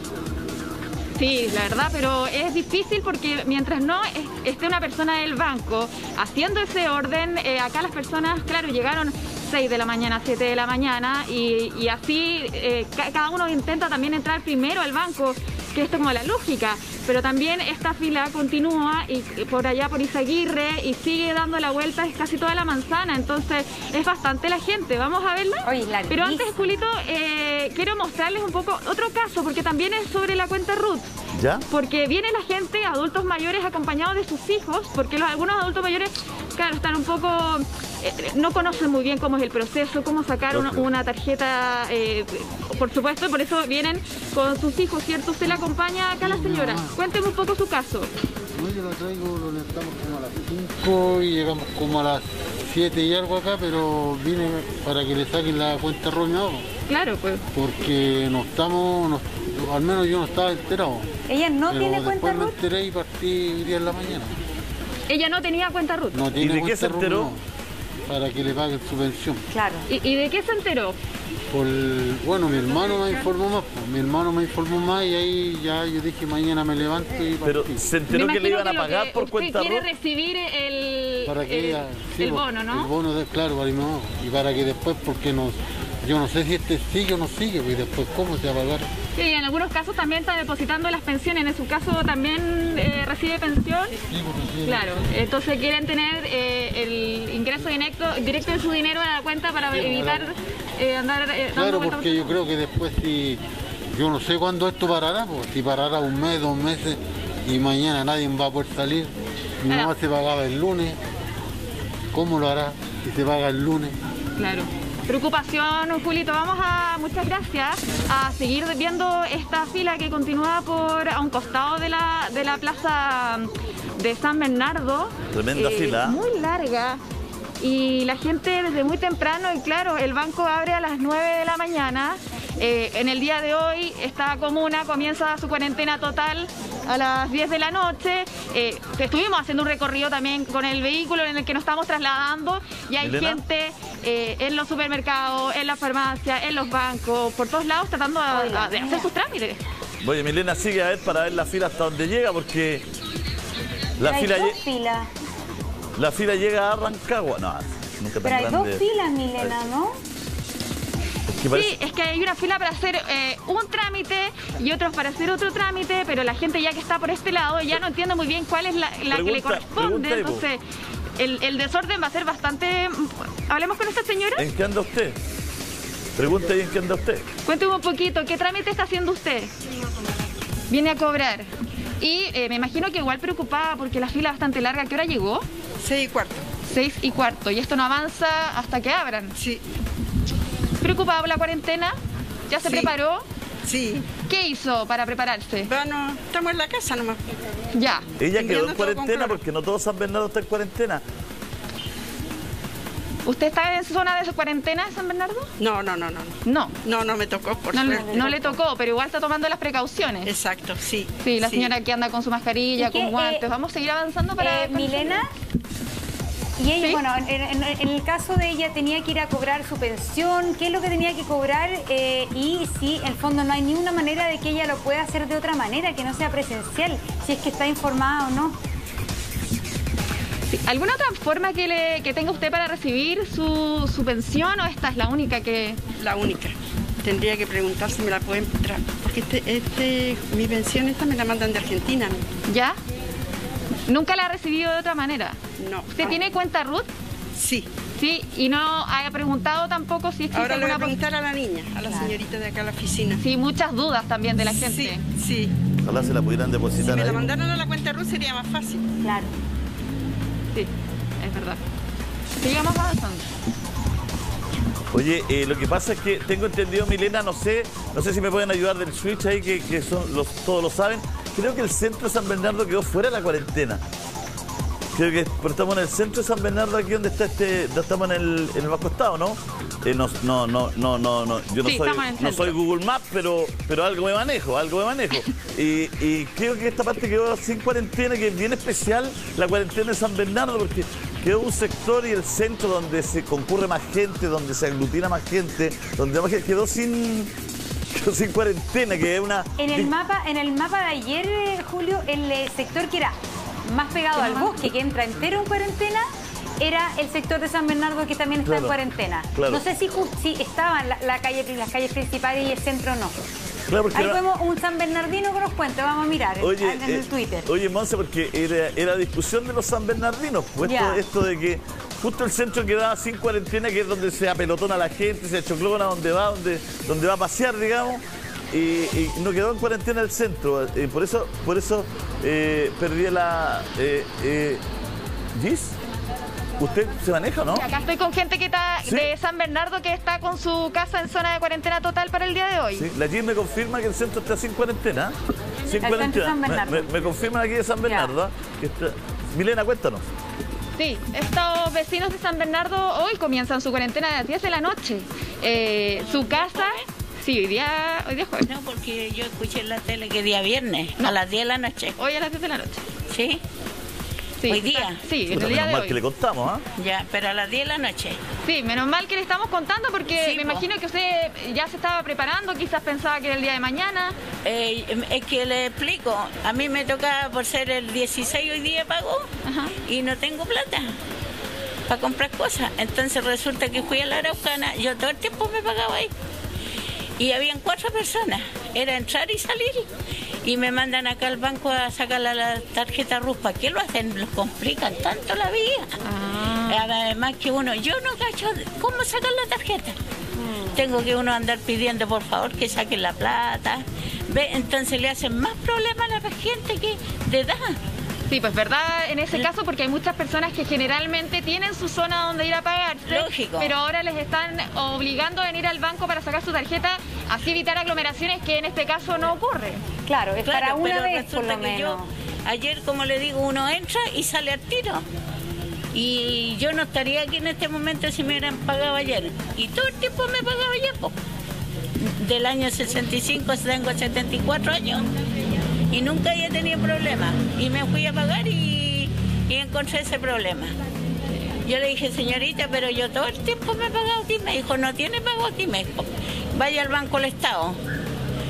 Sí, la verdad, pero es difícil porque mientras no es- esté una persona del banco haciendo ese orden, eh, acá las personas, claro, llegaron 6 de la mañana, 7 de la mañana y, así eh, ca- cada uno intenta también entrar primero al banco, que esto es como la lógica, pero también esta fila continúa y por allá por Izaguirre y sigue dando la vuelta, es casi toda la manzana, entonces es bastante la gente. ¿Vamos a verla? Oye, pero antes. Julito, eh, quiero mostrarles un poco otro caso, porque también es sobre la cuenta Ruth. ¿Ya? Porque viene la gente, adultos mayores acompañados de sus hijos, porque los, algunos adultos mayores, claro, están un poco, eh, no conocen muy bien cómo es el proceso, cómo sacar una tarjeta, eh, por supuesto, por eso vienen con sus hijos, ¿cierto? Usted la acompaña acá la señora. Cuénteme un poco su caso. No, yo la traigo, lo necesitamos como a las 5 y llegamos como a las 7 y algo acá, pero vine para que le saquen la cuenta roñado, Claro, pues. porque no estamos, no- al menos yo no estaba enterado. Ella no pero tiene después cuenta me Ruth. enteré y partí hoy día en la mañana. Ella no tenía cuenta Ruth. No tiene de qué cuenta se enteró? No, para que le paguen su pensión. Claro. ¿Y, y de qué se enteró? Por, bueno, mi hermano me informó más, pues, mi hermano me informó más y ahí ya yo dije mañana me levanto y Pero partí. se enteró Me que le iban a pagar que por usted cuenta quiere recibir el, para que el, ella sí, el pues, bono, ¿no? El bono, de, claro, para mi mamá. Y para que después, porque no, yo no sé si este sigue o no sigue, y después cómo se va a pagar. Sí, en algunos casos también está depositando las pensiones. En su caso también eh, recibe pensión. Sí, porque sí. Claro, entonces quieren tener eh, el ingreso directo, directo de su dinero a la cuenta para evitar eh, andar eh, dando Claro, porque yo creo que después si, yo no sé cuándo esto parará, pues, si parará un mes, dos meses y mañana nadie va a poder salir. Mi mamá se pagaba el lunes, ¿cómo lo hará si se paga el lunes? Claro. Preocupación, Julito. Vamos a, muchas gracias, a seguir viendo esta fila que continúa por a un costado de la, de la plaza de San Bernardo. Eh, Tremenda fila. Muy larga. Y la gente desde muy temprano, y claro, el banco abre a las 9 de la mañana. Eh, en el día de hoy, esta comuna comienza su cuarentena total a las 10 de la noche. Eh, estuvimos haciendo un recorrido también con el vehículo en el que nos estamos trasladando y hay gente eh, en los supermercados, en las farmacias, en los bancos, por todos lados tratando de, de hacer sus trámites. Oye, Milena sigue a ver para ver la fila hasta donde llega porque la fila, hay dos lle- filas. La fila llega a Rancagua. No, nunca tan Pero hay dos filas, Milena, ¿no? Sí, es que hay una fila para hacer eh, un trámite y otros para hacer otro trámite, pero la gente ya que está por este lado ya no entiende muy bien cuál es la, la que le corresponde. Entonces, el, el desorden va a ser bastante... Hablemos con esta señora. ¿En qué anda usted? Pregunta ahí en qué anda usted. Cuénteme un poquito, ¿qué trámite está haciendo usted? Viene a cobrar. Y eh, me imagino que igual preocupada porque la fila es bastante larga. ¿A qué hora llegó? Seis y cuarto. Seis y cuarto. Y esto no avanza hasta que abran. Sí, ¿Preocupada por la cuarentena? ¿Ya se Sí. preparó? sí. ¿Qué hizo para prepararse? Bueno, estamos en la casa nomás. Ya. Ella quedó en cuarentena porque no todo San Bernardo está en cuarentena. ¿Usted está en zona de cuarentena en San Bernardo? No, no, no, no. No. No, no me tocó, por No, suerte. no le tocó, pero igual está tomando las precauciones. Exacto, sí. Sí, la señora que anda con su mascarilla, ¿Y qué, con guantes. eh, Vamos a seguir avanzando para... Eh, Milena. Y ella, Sí. bueno, en, en- en el caso de ella tenía que ir a cobrar su pensión, qué es lo que tenía que cobrar eh, y si en el fondo no hay ni una manera de que ella lo pueda hacer de otra manera, que no sea presencial, si es que está informada o no. Sí, ¿Alguna otra forma que, le, que tenga usted para recibir su, su pensión o esta es la única que... La única. Tendría que preguntar si me la pueden entrar. Porque este, este, mi pensión esta me la mandan de Argentina. ¿Ya? Nunca la ha recibido de otra manera. No. ¿Usted Ah, tiene cuenta Ruth? Sí. Sí, y no haya preguntado tampoco si existe Ahora le voy a preguntar a la niña, a la señorita de acá a la oficina. Sí, muchas dudas también de la gente. Sí, sí. Ojalá se la pudieran Si depositar me la mandaran a la cuenta RUS sería más fácil. Claro. Sí, es verdad. Sigamos avanzando. Oye, eh, lo que pasa es que tengo entendido, Milena, no sé, no sé si me pueden ayudar del switch ahí, que, que son los, todos lo saben, creo que el centro de San Bernardo quedó fuera de la cuarentena. Creo que pero estamos en el centro de San Bernardo, aquí donde está este, estamos en el, en el Bajo Estado, ¿no? Eh, no, no, no, no, no, no, yo no Sí, soy, no soy Google Maps, pero, pero algo me manejo, algo me manejo. Y, y creo que esta parte quedó sin cuarentena, que es bien especial la cuarentena de San Bernardo, porque quedó un sector y el centro donde se concurre más gente, donde se aglutina más gente, donde más gente quedó sin, quedó sin cuarentena, que es una... En el mapa, en el mapa de ayer, eh, Julio, el eh, sector que era más pegado al bosque, que entra entero en cuarentena, era el sector de San Bernardo que también está Claro, en cuarentena. claro. No sé si, si estaban la, la calle, las calles principales y el centro no. Claro, Ahí era- vemos un San Bernardino que nos cuenta, vamos a mirar en- Oye, en, el eh, Twitter. Oye, Monse, porque era, era discusión de los San Bernardinos. Pues esto de que justo el centro quedaba sin cuarentena, que es donde se apelotona la gente, se achoclona donde va, donde, donde va a pasear, digamos. Y, y no quedó en cuarentena el centro. Eh, por eso, por eso eh, perdí la. Eh, eh, ¿Gis? ¿Usted se maneja, no? Acá estoy con gente que está ¿Sí? de San Bernardo que está con su casa en zona de cuarentena total para el día de hoy. Sí, la Gis me confirma que el centro está sin cuarentena. Sin cuarentena. San Me- Bernardo. Me, me confirman aquí de San Bernardo. que está- Milena, cuéntanos. Sí, estos vecinos de San Bernardo hoy comienzan su cuarentena a las 10 de la noche. Su casa, sí, hoy día, hoy día es jueves. No, porque yo escuché en la tele que día viernes, a las 10 de la noche. Hoy a las 10 de la noche. ¿Sí? Sí, ¿Hoy día? Sí, en Puta, el día menos de mal hoy. que le contamos, ¿ah? Ya, pero a las 10 de la noche. Sí, menos mal que le estamos contando porque Sí, me po. imagino que usted ya se estaba preparando, quizás pensaba que era el día de mañana. Eh, es que le explico, a mí me toca por ser el 16 hoy día pago Ajá. y no tengo plata para comprar cosas. Entonces resulta que fui a la Araucana, yo todo el tiempo me pagaba ahí. Y habían cuatro personas, era entrar y salir. Y me mandan acá al banco a sacar la, la tarjeta RUS. ¿Para qué lo hacen? Los complican tanto la vida. Ah. Además que uno, yo no cacho cómo sacar la tarjeta. Tengo que uno andar pidiendo por favor que saquen la plata. Ve, entonces le hacen más problemas a la gente que de edad. Sí, pues verdad en ese caso porque hay muchas personas que generalmente tienen su zona donde ir a pagarse. Lógico. Pero ahora les están obligando a venir al banco para sacar su tarjeta, así evitar aglomeraciones que en este caso no ocurren. Claro, es para Claro, una pero vez por lo menos. yo, ayer como le digo, uno entra y sale al tiro. Y yo no estaría aquí en este momento si me hubieran pagado ayer. Y todo el tiempo me pagaba ayer. po. Del año 65 tengo 74 años y nunca había tenido problemas. Y me fui a pagar y, encontré ese problema. Yo le dije, señorita, pero yo todo el tiempo me he pagado dijo, no tiene pago dijo. Vaya al Banco del Estado.